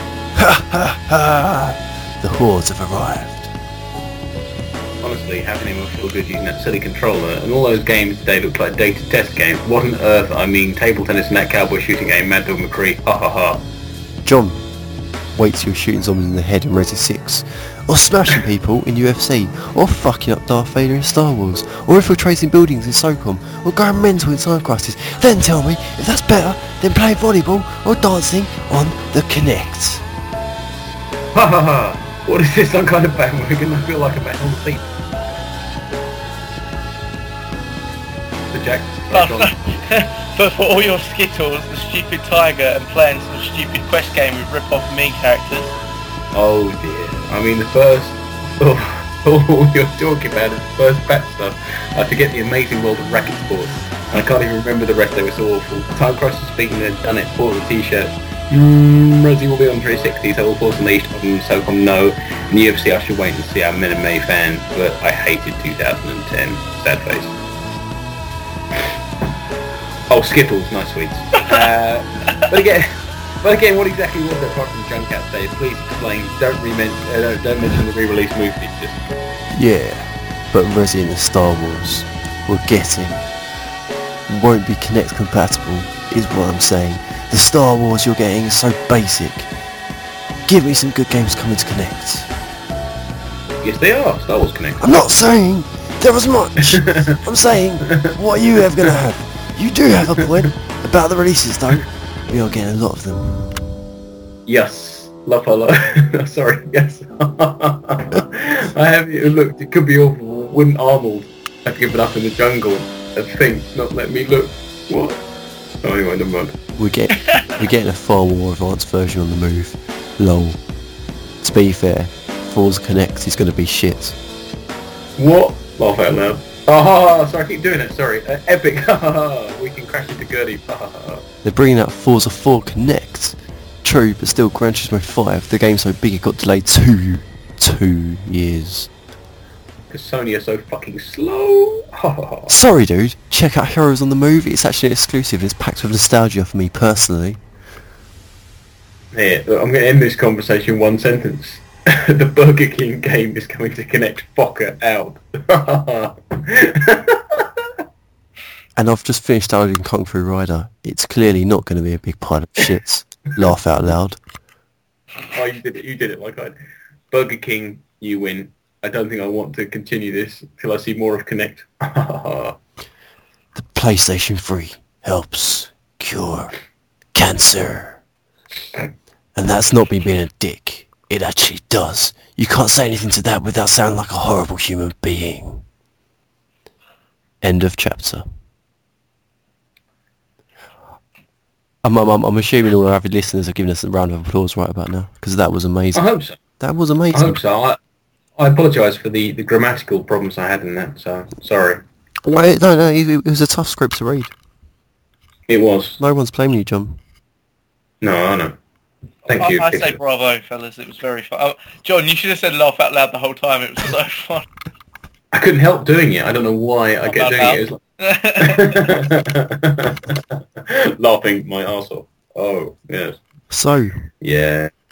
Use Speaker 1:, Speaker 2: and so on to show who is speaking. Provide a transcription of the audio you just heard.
Speaker 1: Ha ha ha. The hordes have arrived.
Speaker 2: Honestly, having him will feel good using that silly controller, and all those games today look like dated test games. What on earth? I mean, table tennis and that cowboy shooting game, Mad Dog McCree. Ha ha ha.
Speaker 1: John waits till you're shooting zombies in the head in Resi 6, or smashing people in UFC, or fucking up Darth Vader in Star Wars, or infiltrating buildings in SOCOM, or going mental in Time Crisis. Then tell me if that's better than playing volleyball or dancing on the Kinect.
Speaker 2: Ha ha ha! What is this, some kind of bandwagon? I feel like a man on the seat. The Jack.
Speaker 3: But,
Speaker 2: John.
Speaker 3: but for all your skittles, the stupid tiger, and playing some stupid quest game with rip-off me characters,
Speaker 2: Oh dear. I mean, the first... Oh, all you're talking about is the first bat stuff. I forget the amazing world of racket sports. And I can't even remember the rest. They were so awful. Time Crisis speaking, they've done it. Bought the t-shirts. Mm, Rosie will be on 360, so all Force Unleashed on SOCOM no. And UFC, I should wait and see. I'm a MMA fan, but I hated 2010. Sad face. Oh, Skittles, nice sweets. Uh, but again, but again, what exactly was that apart from junk out days? Please explain. Don't remen- uh, don't- don't mention the re-release movie. Just
Speaker 1: Yeah, but Resi in the Star Wars will get him. Won't be Kinect compatible, is what I'm saying. The Star Wars you're getting is so basic. Give me some good games coming to Kinect.
Speaker 2: yes, they are Star Wars Connect.
Speaker 1: I'm not saying there was much. I'm saying what are you ever going to have? You do have a point about the releases though. We are getting a lot of them.
Speaker 2: Yes, La Pala. Sorry, yes. I have you looked. It could be awful. Wouldn't Arnold have given up in the jungle and think not let me look? What? Oh, anyway, never mind.
Speaker 1: We're getting we're getting a far more advanced version on the move. Lol. To be fair, Forza Connect is going to be shit.
Speaker 2: What? Laugh out loud. Ah, ha, ha, sorry, I keep doing it. Sorry. Uh, epic. Ha, ha, ha. We can crash into Gertie. Ha, ha, ha.
Speaker 1: They're bringing out Forza 4 Connect. True, but still Gran Turismo 5. The game's so big it got delayed two, two years.
Speaker 2: Because Sony are so fucking slow. Ha, ha, ha.
Speaker 1: Sorry, dude. Check out Heroes on the Move. It's actually exclusive. It's packed with nostalgia for me personally.
Speaker 2: Here, look, I'm going to end this conversation in one sentence. the Burger King game is going to connect Fokker out.
Speaker 1: And I've just finished downloading Kung Fu Rider. It's clearly not going to be a big pile of shit. Laugh out loud.
Speaker 2: oh, you did it. You did it like I did. Burger King, you win. I don't think I want to continue this till I see more of Connect.
Speaker 1: The PlayStation 3 helps cure cancer. And that's not me being a dick. It actually does. You can't say anything to that without sounding like a horrible human being. End of chapter. I'm, I'm, I'm assuming all our avid listeners have given us a round of applause right about now, because that was
Speaker 2: I
Speaker 1: amazing.
Speaker 2: hope so.
Speaker 1: That was
Speaker 2: I
Speaker 1: amazing.
Speaker 2: hope so. I, I apologise for the, the grammatical problems I had in that, so sorry.
Speaker 1: No, no, no, it, it was a tough script to read.
Speaker 2: It was.
Speaker 1: No one's blaming you, John.
Speaker 2: No, I know. Thank
Speaker 3: I,
Speaker 2: you.
Speaker 3: I say bravo, fellas. It was very fun. Oh, John, you should have said laugh out loud the whole time. It was so fun.
Speaker 2: I couldn't help doing it. I don't know why I kept
Speaker 3: About
Speaker 2: doing it. It was like... Laughing my arse off. Oh, yes.
Speaker 1: So,
Speaker 2: Yeah.